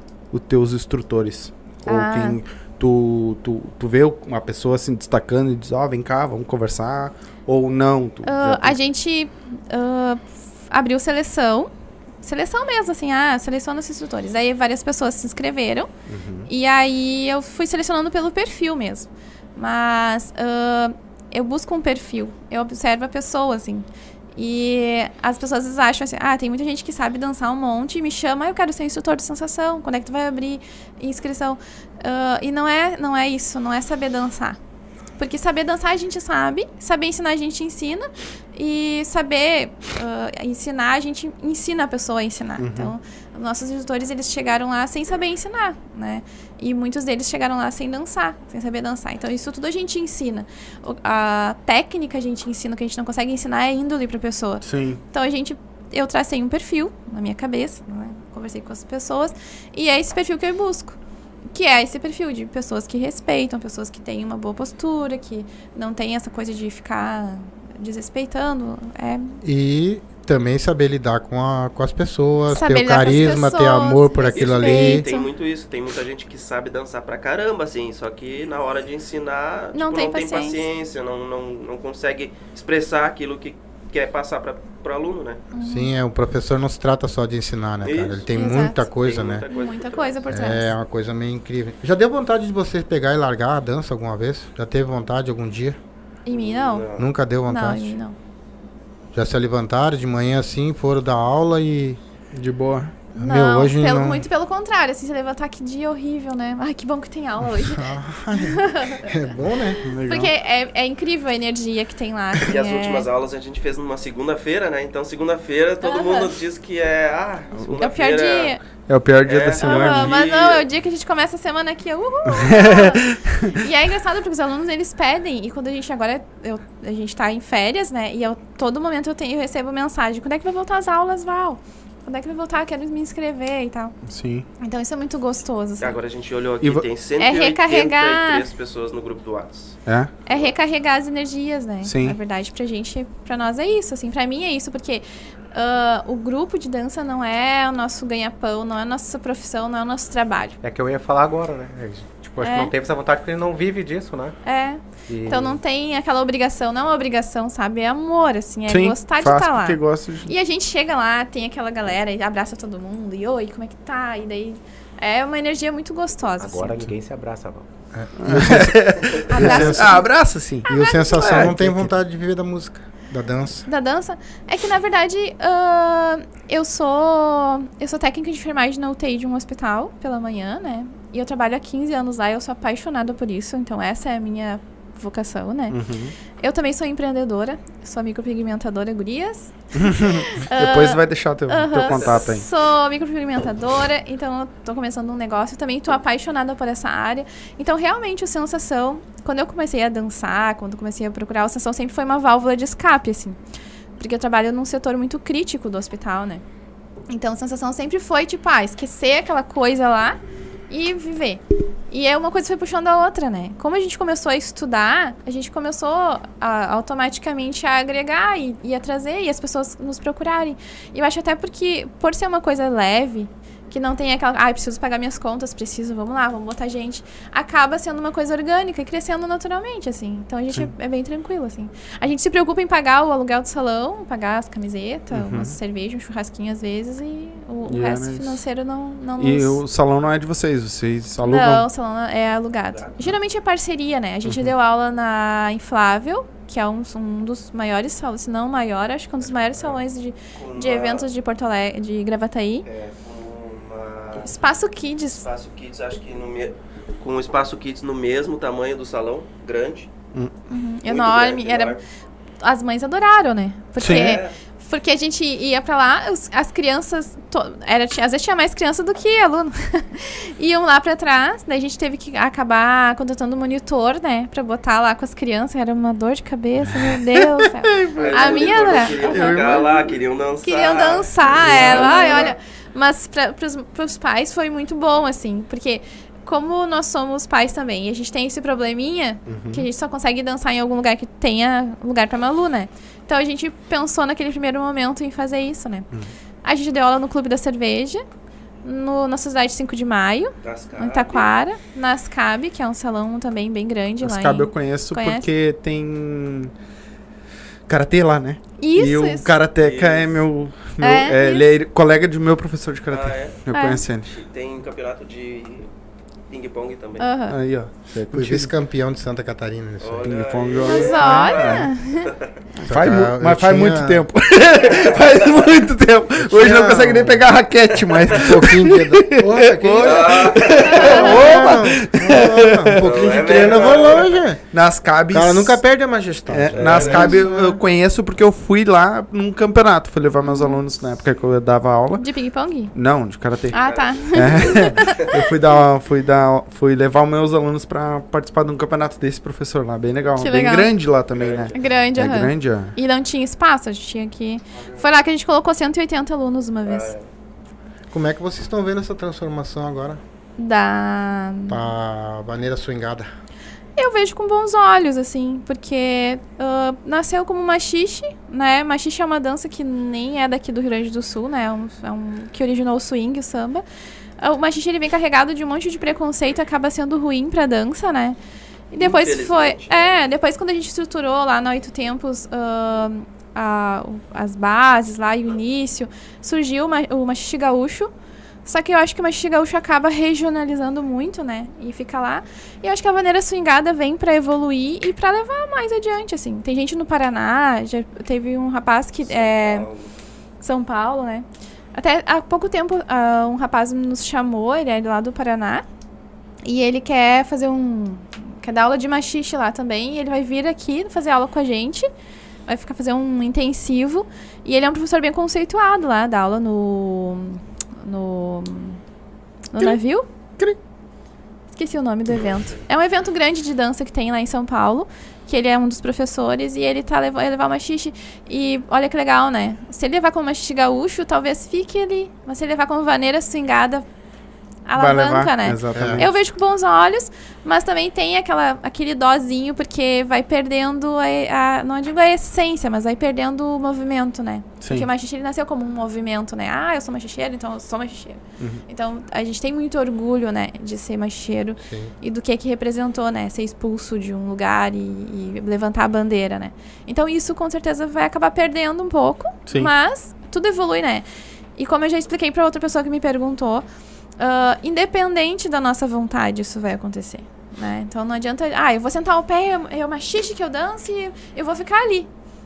os teus instrutores? Ou Ah. quem. Tu, tu, tu vê uma pessoa se destacando e diz, ó, vem cá, vamos conversar. Ou não. Tu já a gente f- abriu seleção. Seleção mesmo, assim, ah, seleciona os instrutores. Aí várias pessoas se inscreveram. Uhum. E aí eu fui selecionando pelo perfil mesmo. Mas ah, eu busco um perfil. Eu observo a pessoa, assim. E as pessoas às vezes acham assim, ah, tem muita gente que sabe dançar um monte e me chama, ah, eu quero ser instrutor de sensação, quando é que tu vai abrir inscrição? Ah, e não é, não é isso, não é saber dançar. Porque saber dançar a gente sabe, saber ensinar a gente ensina, e saber ah, ensinar a gente ensina a pessoa a ensinar. Uhum. Então, nossos instrutores, eles chegaram lá sem saber ensinar, né? E muitos deles chegaram lá sem dançar, sem saber dançar. Então, isso tudo a gente ensina. O- a técnica a gente ensina, o que a gente não consegue ensinar é índole pra pessoa. Sim. Então a gente, eu tracei um perfil na minha cabeça, né? conversei com as pessoas e é esse perfil que eu busco, que é esse perfil de pessoas que respeitam, pessoas que têm uma boa postura, que não tem essa coisa de ficar desrespeitando, é E também saber lidar com, a, com as pessoas, Saber ter o carisma, ter pessoas, amor por aquilo Isso ali. Tem muito isso, tem muita gente que sabe dançar pra caramba, assim, só que na hora de ensinar, Não tipo, tem não tem paciência. paciência, não, não, não consegue expressar aquilo que quer passar para pro aluno, né? Sim, é, o professor não se trata só de ensinar, né, cara? Ele tem Exato. muita coisa, Tem né? muita coisa muita por coisa por trás. É uma coisa meio incrível. Já deu vontade de você pegar e largar a dança alguma vez? Já teve vontade algum dia? Em mim não? Não. Nunca deu Não, vontade? em mim não. Já se levantaram de manhã assim, foram dar aula e. De boa. Não, Meu, hoje pelo- não. muito pelo contrário, assim, se levantar que dia horrível, né? Ai, que bom que tem aula hoje. É bom, né? Legal. Porque é, é incrível a energia que tem lá. assim, E as é- últimas aulas a gente fez numa segunda-feira, né? Então segunda-feira todo mundo diz que é. Ah, É o pior segunda-feira. dia. É o pior dia É. da semana. Mas não, é o dia que a gente começa a semana aqui. Uhul! e é engraçado porque os alunos eles pedem, e quando a gente agora eu, a gente tá em férias, né? E eu, todo momento eu, tenho, eu recebo mensagem: quando é que vai voltar as aulas, Val? Quando é que vai voltar? Quero me inscrever e tal. Sim. Então isso é muito gostoso. assim. Agora a gente olhou E aqui, vo- tem recarregar. 183 pessoas no grupo do WhatsApp. É? É recarregar as energias, né? Sim. Na verdade, pra gente, pra nós é isso, assim, pra mim é isso, porque ah, o grupo de dança não é o nosso ganha-pão, não é a nossa profissão, não é o nosso trabalho. É que eu ia falar agora, né? Tipo, acho É. que não teve essa vontade porque ele não vive disso, né? É. E- Então não tem aquela obrigação, não é uma obrigação, sabe? É amor, assim, é Sim, gostar de estar lá. porque gosto de... E a gente chega lá, tem aquela galera e abraça todo mundo, e oi, como é que tá? E daí é uma energia muito gostosa. Agora assim. ninguém se abraça, Val. Abraça Ah, abraça sim. E o Sensação É, não tem vontade de viver da música, da dança. da dança. É que, na verdade, ah, eu sou. Eu sou técnica de enfermagem na UTI de um hospital pela manhã, né? E eu trabalho há 15 anos lá, eu sou apaixonada por isso, então essa é a minha vocação, né? Uhum. Eu também sou empreendedora, sou micropigmentadora gurias. Depois vai deixar teu, teu Aham, contato aí. Sou micropigmentadora, então tô começando um negócio. Também tô apaixonada por essa área. Então, realmente, o Sensação, quando eu comecei a dançar, quando comecei a procurar, o Sensação sempre foi uma válvula de escape, assim. Porque eu trabalho num setor muito crítico do hospital, né? Então, a sensação sempre foi, tipo, ah, esquecer aquela coisa lá e viver. E é uma coisa foi puxando a outra, né? Como a gente começou a estudar, a gente começou a, automaticamente a agregar e, e a trazer e as pessoas nos procurarem. E eu acho até porque, por ser uma coisa leve, que não tem aquela, ah, preciso pagar minhas contas, preciso, vamos lá, vamos botar gente, acaba sendo uma coisa orgânica e crescendo naturalmente, assim. Então a gente é, é bem tranquilo, assim. A gente se preocupa em pagar o aluguel do salão, pagar as camisetas, umas cerveja, um churrasquinho às vezes e o, o E é, resto mas- financeiro não, não E nos... o salão não é de vocês, vocês alugam. Não, o salão é alugado. Geralmente é parceria, né? A gente deu aula na Inflável, que é um, um dos maiores salões, se não o maior, acho que um dos maiores salões de, de uma- eventos de Porto Alegre, de Gravataí. É, Espaço Kids. Espaço Kids, acho que no me... com o Espaço Kids no mesmo tamanho do salão, grande. muito enorme. grande, Era, enorme. as mães adoraram, né? Porque, Sim. É, porque a gente ia pra lá, os- as crianças. to- era, tinha- às vezes tinha mais criança do que aluno. Iam lá pra trás, daí a gente teve que acabar contratando um monitor, né? Pra botar lá com as crianças. Era uma dor de cabeça, meu Deus. A minha queriam ficar lá, queriam dançar. Queriam dançar, é. Queriam- Ai, olha. Mas pros, pros pais foi muito bom, assim, porque como nós somos pais também, e a gente tem esse probleminha que a gente só consegue dançar em algum lugar que tenha lugar pra Malu, né? Então a gente pensou naquele primeiro momento em fazer isso, né? A gente deu aula no Clube da Cerveja, no, na Sociedade 5 de Maio, em. Itaquara, na Ascab, que é um salão também bem grande As lá em... eu conheço Conhece? porque tem karatê lá, né? Isso, e o isso. karateka é meu, meu É, é, ele é colega de meu professor de Ah, karatê. é? Eu É. conheço ele. E tem campeonato de ping-pong também. Aham. Aí, ó. Isso é Fui vice-campeão de Santa Catarina. Olha Ping-pong. Mas olha, Só Faz eu mas faz tinha muito tempo. faz muito tempo. Hoje não tinha consegue nem pegar a raquete mais. Um pouquinho de. Que Ah, Opa! Um pouquinho Não, é de treino eu vou longe. Nas cabes. cara nunca perde a majestade. É, nas É, cabes né? eu, eu conheço porque eu fui lá num campeonato. Fui levar meus alunos na época que eu dava aula. de ping-pong? Não, de karatê. Ah, tá. É, eu fui dar, fui dar, fui levar meus alunos pra participar de um campeonato desse professor lá, bem legal, Que bem legal. grande lá também, né? É grande, É aham. grande, ó. E não tinha espaço, a gente tinha que. Foi lá que a gente colocou 180 alunos uma vez. Como é que vocês estão vendo essa transformação agora? Da. Pra maneira swingada. Eu vejo com bons olhos, assim, porque ah, nasceu como machixe, né? Machixe é uma dança que nem é daqui do Rio Grande do Sul, né? É um, é um- que originou o swing, o samba. Ah, O machixe ele vem carregado de um monte de preconceito, acaba sendo ruim pra dança, né? E depois foi. Né? É, depois quando a gente estruturou lá na Oito Tempos ah, a- as bases lá e o início, surgiu o ma- o machixe gaúcho. Só que eu acho que o machixe gaúcho acaba regionalizando muito, né? E fica lá. E eu acho que a maneira swingada vem pra evoluir e pra levar mais adiante, assim. Tem gente no Paraná, já teve um rapaz que é São Paulo, né? Até há pouco tempo ah, um rapaz nos chamou, ele é lá do Paraná. E ele quer fazer um quer dar aula de machixe lá também, e ele vai vir aqui fazer aula com a gente. Vai ficar fazer um intensivo. E ele é um professor bem conceituado lá, dá aula no no no Cri. navio. Cri. Esqueci o nome do evento. É um evento grande de dança que tem lá em São Paulo, que ele é um dos professores e ele tá levando levar uma xixi. E olha que legal, né? Se ele levar como uma xixi gaúcho, talvez fique ali. Mas se ele levar como vaneira swingada, alavanca, né? Exatamente. Eu vejo com bons olhos, mas também tem aquela, aquele dozinho, porque vai perdendo a, a- Não digo a essência, mas vai perdendo o movimento, né? Sim. Porque o machixe ele nasceu como um movimento, né? Ah, eu sou machicheiro, então eu sou machicheiro. Uhum. Então a gente tem muito orgulho, né, de ser machicheiro Sim. e do que que representou, né? Ser expulso de um lugar e, e levantar a bandeira, né? Então isso com certeza vai acabar perdendo um pouco, Sim. mas tudo evolui, né? E como eu já expliquei para outra pessoa que me perguntou, ah, independente da nossa vontade, isso vai acontecer. Né? Então não adianta, ah, eu vou sentar o pé, é é uma xixi que eu danço e eu vou ficar ali.